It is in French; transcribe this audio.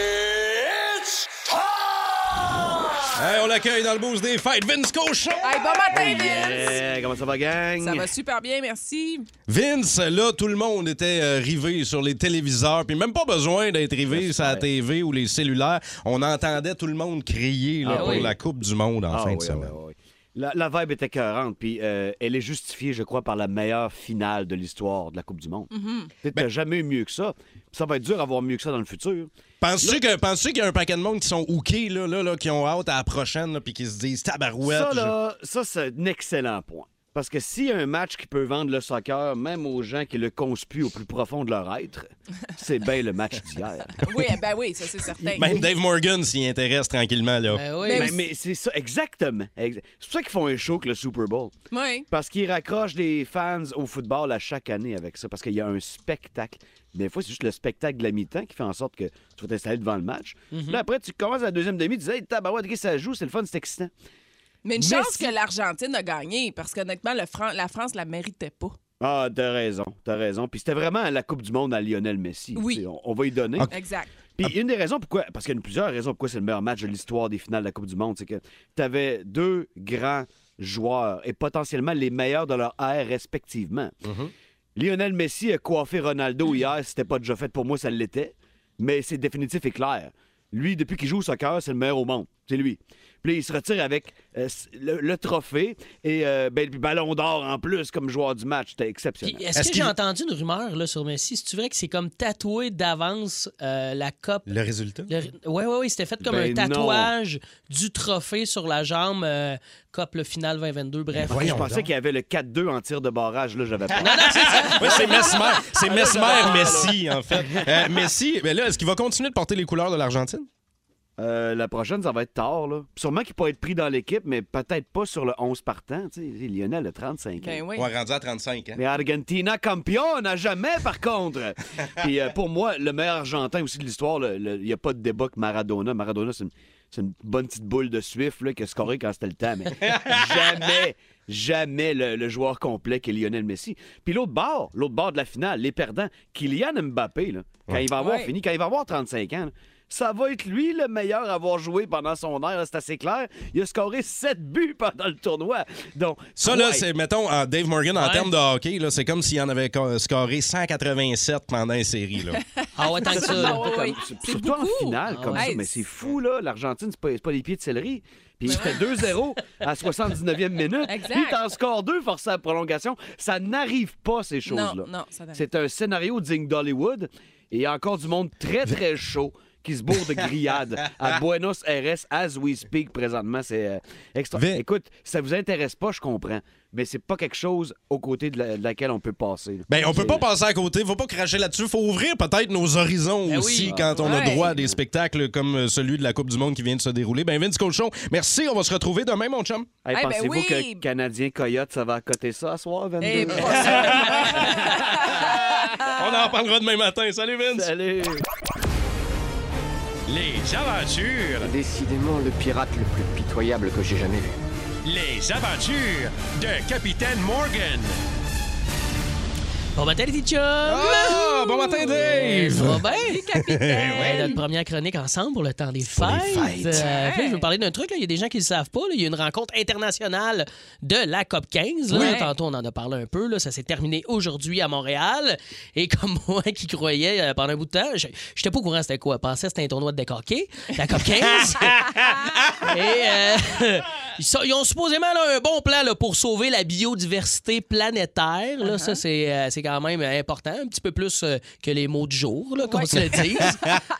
It's time! Hey, on l'accueille dans le boost des fêtes. Vince Cochon! vous. Hey, bon matin, Vince. comment ça va, gang? Euh, Ça va super bien, merci. Vince, là, tout le monde était euh, rivé sur les téléviseurs, puis même pas besoin d'être rivé sur la TV ou les cellulaires. On entendait tout le monde crier là, Ah pour oui. la Coupe du Monde en Ah fin oui, de oui, semaine. oui, oui. La, la vibe était cohérente, puis euh, elle est justifiée, je crois, par la meilleure finale de l'histoire de la Coupe du Monde. Peut-être Ben qu'il n'y a jamais eu mieux que ça. Ça va être dur d'avoir mieux que ça dans le futur. Penses-tu que- penses-tu qu'il y a un paquet de monde qui sont hookés, là, là, là, qui ont hâte à la prochaine, là, puis qui se disent tabarouette? ça, je- là, ça, c'est un excellent point. Parce que s'il y a un match qui peut vendre le soccer, même aux gens qui le conspuent au plus profond de leur être, c'est bien le match d'hier. Oui, ben oui, ça, c'est certain. Même Dave Morgan s'y intéresse tranquillement, là. Ben oui. mais mais c'est ça, exactement. Ex- C'est pour ça qu'ils font un show que le Super Bowl. Oui. Parce qu'ils raccrochent les fans au football à chaque année avec ça, parce qu'il y a un spectacle. Des fois, c'est juste le spectacle de la mi-temps qui fait en sorte que tu vas t'installer devant le match. Là, après, tu commences la deuxième demi, tu dis Hey, tabarouette, ok, ça joue, c'est le fun, c'est excitant. Mais une Mais chance si- que l'Argentine a gagné parce qu'honnêtement, le Fran- la France la méritait pas. Ah, t'as raison, t'as raison. Puis c'était vraiment la Coupe du Monde à Lionel Messi. Oui. Tu sais, On, on va y donner. Exact. Puis une des raisons pourquoi, parce qu'il y a plusieurs raisons pourquoi c'est le meilleur match de l'histoire des finales de la Coupe du Monde, c'est que tu avais deux grands joueurs et potentiellement les meilleurs de leur ère respectivement. Lionel Messi a coiffé Ronaldo hier, c'était pas déjà fait pour moi, ça l'était, mais c'est définitif et clair. Lui, depuis qu'il joue au soccer, c'est le meilleur au monde. C'est lui. Puis là, il se retire avec euh, le, le trophée et euh, ben, le ballon d'or en plus comme joueur du match. C'était Puis, exceptionnel. Est-ce Est-ce que qu'il- j'ai entendu une rumeur là, sur Messi? C'est-tu vrai que c'est comme tatoué d'avance euh, la coupe? Le résultat? Oui, oui, oui, c'était fait comme Ben un tatouage du trophée sur la jambe, euh, Coupe le final 2022, bref. voyons Je pensais donc. qu'il y avait le 4-2 en tir de barrage. Là, j'avais pas. Oui, c'est Mesmer. C'est Ah, Mesmer Messi, en fait. Euh, Messi, ben là, est-ce qu'il va continuer de porter les couleurs de l'Argentine? Euh, la prochaine, ça va être tard. Là. Sûrement qu'il pourrait être pris dans l'équipe, mais peut-être pas sur le 11 partant. Tu sais, Lionel a 35 ans. Ben oui. On est rendu à 35, hein? Mais Argentina campion à jamais, par contre. Puis euh, pour moi, le meilleur Argentin aussi de l'histoire, le- le- il n'y a pas de débat que Maradona. Maradona, c'est une, c'est une bonne petite boule de Swift là, qui a scoré quand c'était le temps. Mais jamais, jamais le, le joueur complet qu'est Lionel Messi. Puis l'autre bord, l'autre bord de la finale, les perdants, Kylian Mbappé, là, quand il va avoir Ouais. fini, quand il va avoir 35 ans, là, ça va être lui le meilleur à avoir joué pendant son air, là, c'est assez clair. Il a scoré 7 buts pendant le tournoi. Donc, Ça, trois- là, c'est, mettons, en Dave Morgan, en Ouais. termes de hockey, là, c'est comme s'il en avait co- scoré 187 pendant une série. Là. Ah ouais, tant que ça. là. Ah ouais, Comme- ouais. C'est Surtout en beaucoup. finale, comme Ah ouais. ça. Mais c'est fou, là. L'Argentine, c'est pas, c'est pas des pieds de céleri. Puis il fait 2-0 à 79e minute. Exact. Puis t'en score 2 forcé à la prolongation. Ça n'arrive pas, ces choses-là. Non, non, ça n'arrive C'est un scénario digne d'Hollywood. Et il y a encore du monde très, très chaud qui se bourre de grillades à Buenos Aires as we speak présentement. C'est euh, extra. Vin- Écoute, ça vous intéresse pas, je comprends. Mais c'est pas quelque chose aux côtés de, la- de laquelle on peut passer. là. Ben, on peut C'est- pas passer à côté, faut pas cracher là-dessus, faut ouvrir peut-être nos horizons Ben aussi oui. quand on a Ouais. droit à des spectacles comme euh, celui de la Coupe du Monde qui vient de se dérouler. Ben, Vince Cochon, merci, on va se retrouver demain, mon chum. Hey, Eh ben Pensez-vous oui. que Canadien Coyote, ça va à côté ça à soir, 22? Eh, pas ça. Ah. On en parlera demain matin. Salut, Vince. Salut! Les aventures, Décidément le pirate le plus pitoyable que j'ai jamais vu. les aventures de Capitaine Morgan. Bon ben, matin, les teachers! Ah, bon matin, Ben, Dave. Ça va euh, bien? Capitaine. Ouais, notre première chronique ensemble pour le temps des Pour les fêtes. fêtes. Euh, puis là, je veux Ouais. parler d'un truc, là. il y a des gens qui ne le savent pas. là. Il y a une rencontre internationale de la COP 15. là. Oui. Tantôt, on en a parlé un peu. là. Ça s'est terminé aujourd'hui à Montréal. Et comme moi qui croyais euh, pendant un bout de temps, je n'étais pas au courant c'était quoi. Je pensais que c'était un tournoi de décoqué, la COP 15. Et euh, ils, sont- ils ont supposément là, un bon plan là, pour sauver la biodiversité planétaire. Là, Ça, c'est euh, c'est quand même important, un petit peu plus euh, que les mots du jour, là, qu'on se le dise.